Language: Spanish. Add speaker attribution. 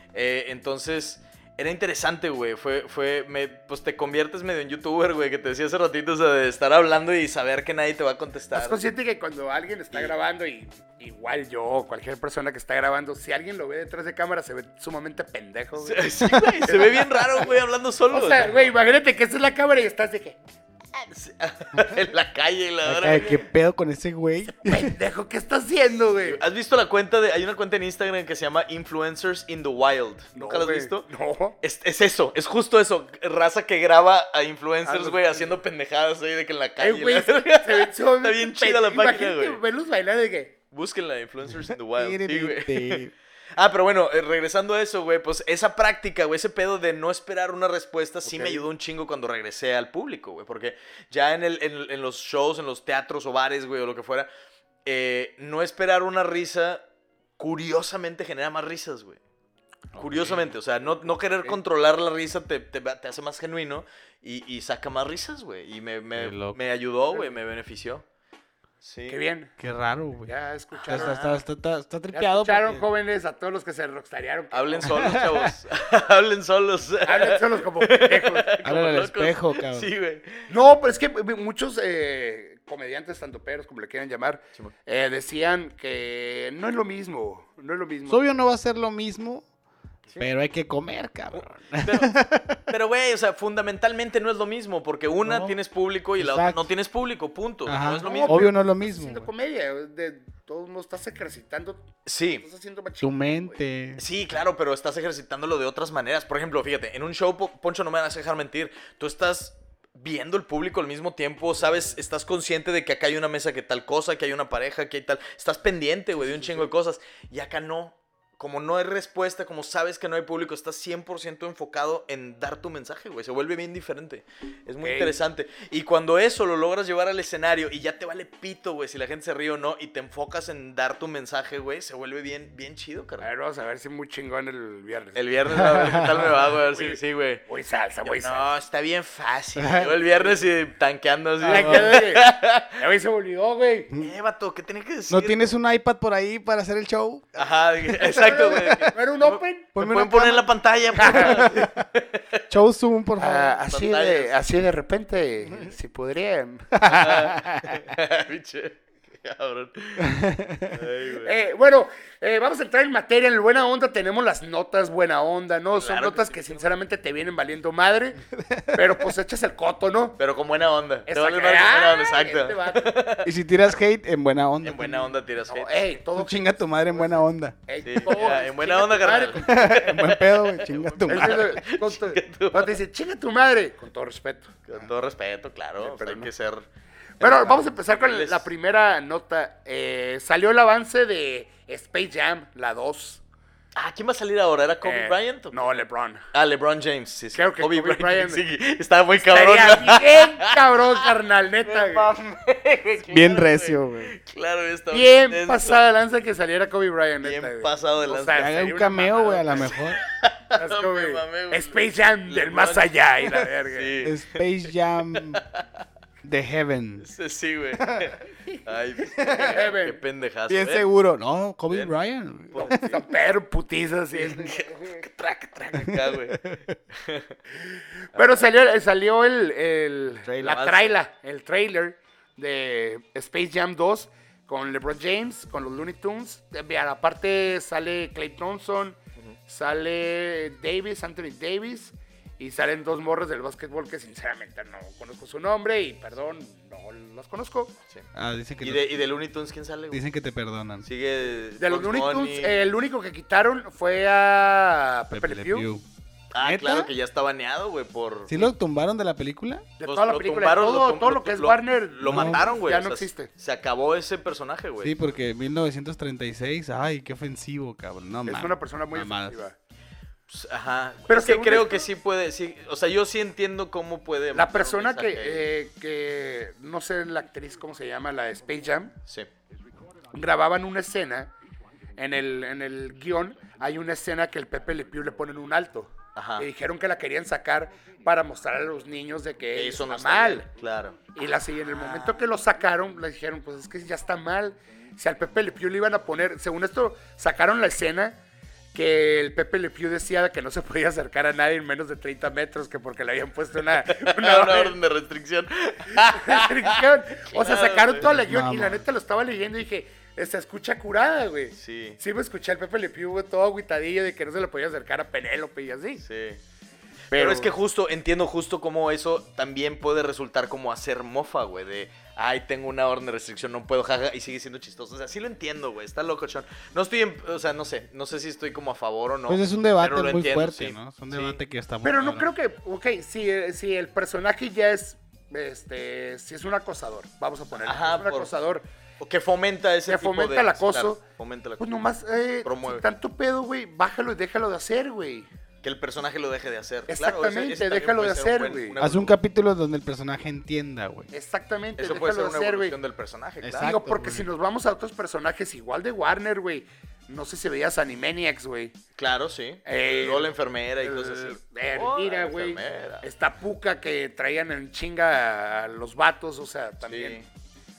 Speaker 1: Eh, entonces, era interesante, güey. Fue, fue, me, pues te conviertes medio en youtuber, güey, que te decía hace ratito, o sea, de estar hablando y saber que nadie te va a contestar.
Speaker 2: ¿Estás consciente que cuando alguien está
Speaker 1: Y-
Speaker 2: grabando, y igual yo, o cualquier persona que está grabando, si alguien lo ve detrás de cámara, se ve sumamente pendejo, güey?
Speaker 1: Sí, güey, se ve bien raro, güey, hablando solo.
Speaker 2: O sea, güey, imagínate que esta es la cámara y estás de que,
Speaker 1: en la calle, la verdad.
Speaker 3: Ay, qué pedo con ese güey.
Speaker 2: pendejo, ¿qué está haciendo, güey?
Speaker 1: ¿Has visto la cuenta de.? Hay una cuenta en Instagram que se llama Influencers in the Wild.
Speaker 2: No,
Speaker 1: ¿Nunca la has
Speaker 2: güey,
Speaker 1: visto?
Speaker 2: No.
Speaker 1: Es, es eso, es justo eso. Raza que graba a
Speaker 2: A
Speaker 1: influencers,
Speaker 2: los-
Speaker 1: güey, haciendo pendejadas ahí de que en la calle.
Speaker 2: Ay, Eh, güey,
Speaker 1: la
Speaker 2: se
Speaker 1: verga.
Speaker 2: ve
Speaker 1: Está
Speaker 2: sumamente
Speaker 1: bien chida la
Speaker 2: pendejo.
Speaker 1: página,
Speaker 2: Imagínate
Speaker 1: güey.
Speaker 2: verlos bailar de que,
Speaker 1: Búsquenla, influencers in the wild. sí, güey.
Speaker 3: Tiriti.
Speaker 1: Ah, pero bueno, eh, regresando a eso, güey, pues esa práctica, güey, ese pedo de no esperar una respuesta sí me
Speaker 2: Ok.
Speaker 1: ayudó un chingo cuando regresé al público, güey, porque ya en, el, en, en los shows, en los teatros o bares, güey, o lo que fuera, eh, no esperar una risa, curiosamente genera más risas, güey. Curiosamente, o sea, no, no querer
Speaker 2: Ok.
Speaker 1: controlar la risa te, te, va- te hace más genuino y, y saca más risas, güey. Y me, me,
Speaker 3: Qué loco.
Speaker 1: me ayudó, güey, me benefició. Sí.
Speaker 2: qué bien.
Speaker 3: Qué raro, güey.
Speaker 2: Ya
Speaker 3: Está,
Speaker 2: escucharon.
Speaker 3: está, está, está, está, está
Speaker 2: Ya
Speaker 3: tripeado.
Speaker 2: escucharon,
Speaker 3: porque-
Speaker 2: jóvenes, a todos los que se rockstarearon.
Speaker 1: Hablen solos, chavos. Hablen solos.
Speaker 2: Hablan solos como pendejos.
Speaker 3: Háblale al
Speaker 1: locos.
Speaker 3: espejo, cabrón.
Speaker 1: Sí, güey.
Speaker 2: No, pero es que muchos eh, comediantes tantoperos, como le quieran llamar,
Speaker 1: Simón.
Speaker 2: eh, decían que no es lo mismo. No es lo mismo.
Speaker 3: Pues, obvio no va a ser lo mismo,
Speaker 1: Sí.
Speaker 3: Pero hay que comer, cabrón.
Speaker 1: Pero- Pero, güey, o sea, fundamentalmente no es lo mismo, porque una
Speaker 3: No.
Speaker 1: tienes público y la otra
Speaker 3: Exacto.
Speaker 1: no tienes público, punto.
Speaker 3: Ajá.
Speaker 1: No es lo
Speaker 2: No,
Speaker 1: mismo.
Speaker 3: Obvio no es lo
Speaker 2: Estás
Speaker 3: mismo.
Speaker 2: haciendo
Speaker 3: güey.
Speaker 2: comedia, de todos modos estás ejercitando,
Speaker 1: Sí,
Speaker 2: estás haciendo machín,
Speaker 3: Tu
Speaker 2: güey.
Speaker 3: mente.
Speaker 1: sí, claro, pero estás ejercitándolo de otras maneras. Por ejemplo, fíjate, en un show, Po- Poncho, no me vas a dejar mentir, tú estás viendo el público al mismo tiempo, sabes, estás consciente de que acá hay una mesa que tal cosa, que hay una pareja, que hay tal, estás pendiente, güey, de un chingo de cosas, y acá no. Como no hay respuesta, como sabes que no hay público, estás 100% enfocado en dar tu mensaje, güey. Se vuelve bien diferente. Es muy
Speaker 2: Ok.
Speaker 1: interesante. Y cuando eso lo logras llevar al escenario y ya te vale pito, güey, si la gente se ríe o no, y te enfocas en dar tu mensaje, güey, se vuelve bien, bien chido,
Speaker 2: A
Speaker 1: carnal.
Speaker 2: ver, vamos a ver si muy chingón el viernes.
Speaker 1: El viernes, a ver qué tal me va, güey. a ver si-
Speaker 2: Güey.
Speaker 1: Sí, güey.
Speaker 2: Voy salsa, voy
Speaker 1: Yo,
Speaker 2: salsa.
Speaker 1: no, está bien fácil. Yo el viernes y tanqueando así.
Speaker 2: Ya quedé. Ya me se me olvidó, güey.
Speaker 1: Eh, vato, ¿qué tenés que decir?
Speaker 3: ¿No tienes un iPad por ahí para hacer el show?
Speaker 1: Ajá, exacto, güey.
Speaker 2: ¿No era un open?
Speaker 1: Me
Speaker 3: Ponme
Speaker 1: pueden
Speaker 3: una
Speaker 1: poner en
Speaker 3: cámara.
Speaker 1: la pantalla. puta.
Speaker 3: Show Zoom, por favor.
Speaker 2: Ah, así, de,
Speaker 1: pantallas.
Speaker 2: así de repente, si podrían. pues.
Speaker 1: Pinche, cabrón. Ay, güey.
Speaker 2: Eh, bueno, eh, vamos a entrar en materia. En el Buena Onda tenemos las notas Buena Onda, ¿no? Son
Speaker 1: Claro que
Speaker 2: notas que, sinceramente te vienen valiendo madre, pero pues echas el coto, ¿no?
Speaker 1: Pero con buena onda. Te
Speaker 2: Esa
Speaker 1: vale
Speaker 2: cara,
Speaker 1: madre con buena onda,
Speaker 2: este
Speaker 1: exacto.
Speaker 2: vato.
Speaker 3: y si tiras hate, en buena onda.
Speaker 1: En buena onda tiras
Speaker 2: No, eh,
Speaker 1: hate.
Speaker 2: ey, todo
Speaker 3: Tú chinga tu madre en buena onda.
Speaker 2: ey,
Speaker 1: Sí,
Speaker 2: todo,
Speaker 1: ya, en buena
Speaker 2: chinga
Speaker 1: onda,
Speaker 2: tu madre,
Speaker 1: carnal.
Speaker 2: con-
Speaker 3: En buen pedo, güey. Chinga tu
Speaker 2: Él
Speaker 3: madre.
Speaker 2: dice, con tu-
Speaker 1: Chinga tu
Speaker 2: cuando te dice, chinga tu madre, con todo respeto.
Speaker 1: Con todo respeto, claro. o sea,
Speaker 2: pero
Speaker 1: hay
Speaker 2: no.
Speaker 1: que ser.
Speaker 2: Bueno, vamos a empezar con
Speaker 1: Les-
Speaker 2: la primera nota. Eh, salió el avance de Space Jam, la 2.
Speaker 1: Ah, ¿quién va a salir ahora? ¿Era Kobe
Speaker 2: Eh,
Speaker 1: Bryant? o-
Speaker 2: No, LeBron.
Speaker 1: Ah, LeBron James. Sí, sí.
Speaker 2: Creo que Kobe Bryant-
Speaker 1: sí, estaba muy cabrón.
Speaker 2: Estaría bien cabrón, carnal, neta.
Speaker 1: No
Speaker 2: güey.
Speaker 1: mames,
Speaker 3: Bien
Speaker 1: claro,
Speaker 3: recio, güey.
Speaker 1: güey. Claro, estaba
Speaker 2: Bien
Speaker 1: intenso.
Speaker 2: pasada de lanza que saliera Kobe Bryant,
Speaker 1: Bien
Speaker 2: neta. güey.
Speaker 1: pasado de
Speaker 2: O
Speaker 1: lanza.
Speaker 2: sea,
Speaker 3: Que haga
Speaker 2: sería
Speaker 3: un
Speaker 2: una
Speaker 3: cameo, güey, a
Speaker 2: mamada,
Speaker 3: lo mejor.
Speaker 2: Es como,
Speaker 1: Me
Speaker 2: güey,
Speaker 1: mamé, güey.
Speaker 2: Space Jam del
Speaker 1: LeBron.
Speaker 2: más allá y la verga.
Speaker 1: Sí.
Speaker 3: Space Jam The Heaven.
Speaker 1: Sí, sí, güey. Ay, pues, qué pendejazo.
Speaker 3: Bien
Speaker 1: ¿eh?
Speaker 3: seguro. No, Kobe
Speaker 1: Bien.
Speaker 3: Bryant. güey.
Speaker 2: San Pedro putiza así.
Speaker 1: Track, track acá, güey.
Speaker 2: Pero salió, eh, salió el, el-
Speaker 1: Trailer.
Speaker 2: la traila, el trailer de Space Jam 2 con LeBron James, con los Looney Tunes. Eh, vean, Aparte sale Clay Thompson, sale Davis, Anthony Davis, y salen dos morros del básquetbol que sinceramente no conozco su nombre y perdón, no los conozco.
Speaker 3: Ah, dicen que,
Speaker 1: ¿Y
Speaker 3: te-
Speaker 1: de, ¿Y de Looney Tunes quién sale, güey?
Speaker 3: dicen que te perdonan.
Speaker 1: Sigue.
Speaker 2: De los
Speaker 1: Bugs
Speaker 2: Looney Tunes,
Speaker 1: Bunny.
Speaker 2: eh, el único que quitaron fue a Pepe, Le Pew.
Speaker 1: ah,
Speaker 3: ¿neta?
Speaker 1: claro que ya está baneado, güey, por.
Speaker 3: ¿Sí lo tumbaron de la película?
Speaker 2: De
Speaker 1: Los-
Speaker 2: toda la
Speaker 1: lo
Speaker 2: película,
Speaker 1: tumbaron,
Speaker 2: todo,
Speaker 1: tum-
Speaker 2: todo lo que es Warner.
Speaker 1: Lo
Speaker 3: no,
Speaker 1: mataron, güey.
Speaker 2: ya
Speaker 1: o
Speaker 2: no
Speaker 1: sea,
Speaker 2: existe.
Speaker 1: Se acabó ese personaje, güey.
Speaker 3: Sí, porque 1936. Ay, qué ofensivo, cabrón. No
Speaker 2: es
Speaker 3: mames.
Speaker 2: una persona muy
Speaker 3: Mamadas.
Speaker 2: efectiva.
Speaker 1: Pues, Ajá.
Speaker 2: Pero
Speaker 1: Pero es que
Speaker 2: según
Speaker 1: creo
Speaker 2: esto-
Speaker 1: que sí puede. Sí, o sea, yo sí entiendo cómo puede.
Speaker 2: La
Speaker 1: mandar un
Speaker 2: persona que,
Speaker 1: mensaje ahí.
Speaker 2: eh, que, no sé la actriz cómo se llama, la de Space Jam,
Speaker 1: Sí.
Speaker 2: grababan una escena, en el, en el guión hay una escena que el Pepe Le Pew le ponen un alto.
Speaker 1: Ajá.
Speaker 2: Y dijeron que la querían sacar para mostrar a los niños de que
Speaker 1: Eso no
Speaker 2: eh, está
Speaker 1: está
Speaker 2: mal.
Speaker 1: bien, Ah. Claro.
Speaker 2: Y la y en el momento que lo sacaron, le dijeron, pues es que ya está mal. Si al Pepe Le Pew le iban a poner, según esto, sacaron la escena que el Pepe Le Pew decía que no se podía acercar a nadie en menos de 30 metros, que porque le habían puesto una, una
Speaker 1: Una
Speaker 2: orden
Speaker 1: orden de restricción.
Speaker 2: restricción. O sea,
Speaker 1: Claro,
Speaker 2: sacaron
Speaker 1: güey.
Speaker 2: toda la guión y
Speaker 3: Mamá.
Speaker 2: la neta lo estaba leyendo y dije, se escucha curada, güey. Sí.
Speaker 1: Sí.
Speaker 2: me escuché al Pepe Le Pew güey, todo agüitadillo de que no se le podía acercar a Penélope y así.
Speaker 1: Sí. Pero, es que justo, entiendo justo cómo eso también puede resultar como hacer mofa, güey, de, ay, tengo una orden de restricción, no puedo, jaja, y sigue siendo chistoso. O sea, sí lo entiendo, güey, está loco, Sean. No estoy, en- o sea, no sé, no sé si estoy como a favor o no.
Speaker 3: Pues es un
Speaker 1: pero
Speaker 3: debate
Speaker 1: lo
Speaker 3: muy
Speaker 1: entiendo,
Speaker 3: fuerte,
Speaker 1: sí.
Speaker 3: ¿no? Es un
Speaker 1: Sí.
Speaker 3: debate que está muy
Speaker 2: Pero no creo
Speaker 3: cabrón.
Speaker 2: que, ok, si, eh, si el personaje ya es, este, si es un acosador, vamos a ponerlo,
Speaker 1: Ajá,
Speaker 2: es un
Speaker 1: por-
Speaker 2: acosador, pues
Speaker 1: O que fomenta ese
Speaker 2: que
Speaker 1: tipo
Speaker 2: fomenta
Speaker 1: de-
Speaker 2: el acoso,
Speaker 1: claro, fomenta el acoso.
Speaker 2: pues nomás, eh,
Speaker 1: Promueve.
Speaker 2: sin tanto pedo, güey, bájalo y déjalo de hacer, güey.
Speaker 1: Que el personaje lo deje de hacer. Claro, ese-
Speaker 2: Exactamente,
Speaker 1: ese también
Speaker 2: déjalo
Speaker 1: puede
Speaker 2: de
Speaker 1: ser
Speaker 2: hacer,
Speaker 1: buen-
Speaker 2: güey.
Speaker 1: una
Speaker 3: Haz un
Speaker 1: evolución.
Speaker 3: capítulo donde el personaje entienda, güey.
Speaker 2: Exactamente,
Speaker 1: Eso puede ser
Speaker 2: déjalo
Speaker 1: una
Speaker 2: de hacer, güey.
Speaker 1: evolución del personaje, claro.
Speaker 3: Exacto.
Speaker 2: Digo, porque
Speaker 3: güey.
Speaker 2: si nos vamos a otros personajes igual de Warner, güey, no sé si veías Animaniacs, güey.
Speaker 1: Claro, sí.
Speaker 2: Eh,
Speaker 1: Luego la enfermera y cosas
Speaker 2: Eh,
Speaker 1: así.
Speaker 2: eh,
Speaker 1: Oh, la
Speaker 2: mira, güey.
Speaker 1: enfermera.
Speaker 2: Esta puca que traían en chinga a los vatos, o sea, también.
Speaker 1: Sí.